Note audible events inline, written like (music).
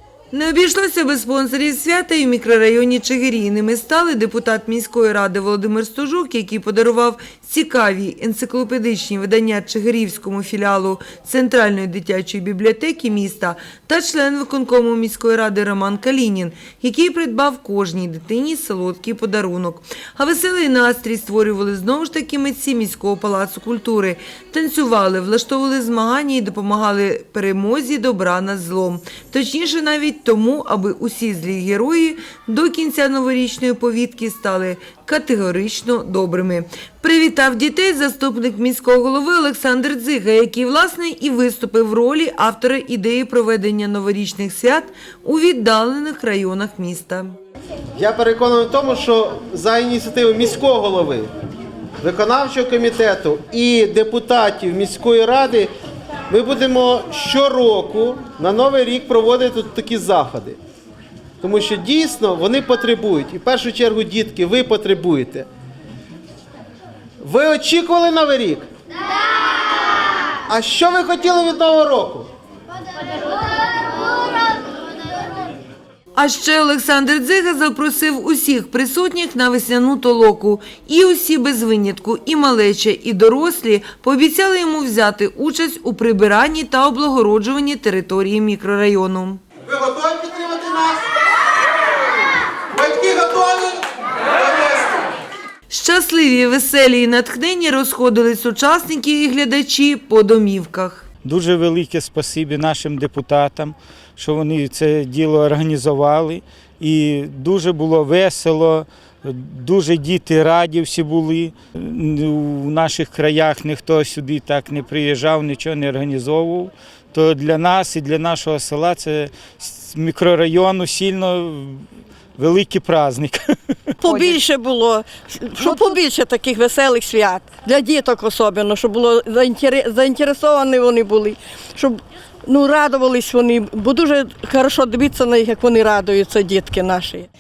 Не обійшлося без спонсорів свята і в мікрорайоні Чигирі. Ними стали депутат міської ради Володимир Стужук, який подарував цікаві енциклопедичні видання Чигирівському філіалу Центральної дитячої бібліотеки міста та член виконкому міської ради Роман Калінін, який придбав кожній дитині солодкий подарунок. А веселий настрій створювали знову ж таки митці міського палацу культури. Танцювали, влаштовували змагання і допомагали перемозі добра над злом. Точніше, навіть тому, аби усі злі герої до кінця новорічної повітки стали категорично добрими. Привітав дітей заступник міського голови Олександр Дзига, який власне і виступив в ролі автора ідеї проведення новорічних свят у віддалених районах міста. Я переконаний в тому, що за ініціативи міського голови, виконавчого комітету і депутатів міської ради ми будемо щороку на новий рік проводити такі заходи. Тому що дійсно вони потребують. І в першу чергу, дітки, ви потребуєте. Ви очікували новий рік? Так! А що ви хотіли від Нового року? А ще Олександр Дзига запросив усіх присутніх на весняну толоку. І усі без винятку, і малече, і дорослі пообіцяли йому взяти участь у прибиранні та облагороджуванні території мікрорайону. Ви готові підтримати нас? Батьки готові? Щасливі, веселі і натхнені розходились учасники і глядачі по домівках. Дуже велике спасибі нашим депутатам, що вони це діло організували. І дуже було весело, дуже діти раді всі були. У наших краях ніхто сюди так не приїжджав, нічого не організовував. То для нас і для нашого села це мікрорайону сильно великий праздник. (laughs) Побільше було, щоб побільше таких веселих свят. Для діток особливо, щоб було заінтересовані вони були, щоб ну, радувались вони, бо дуже хорошо дивитися на них, як вони радуються, дітки наші.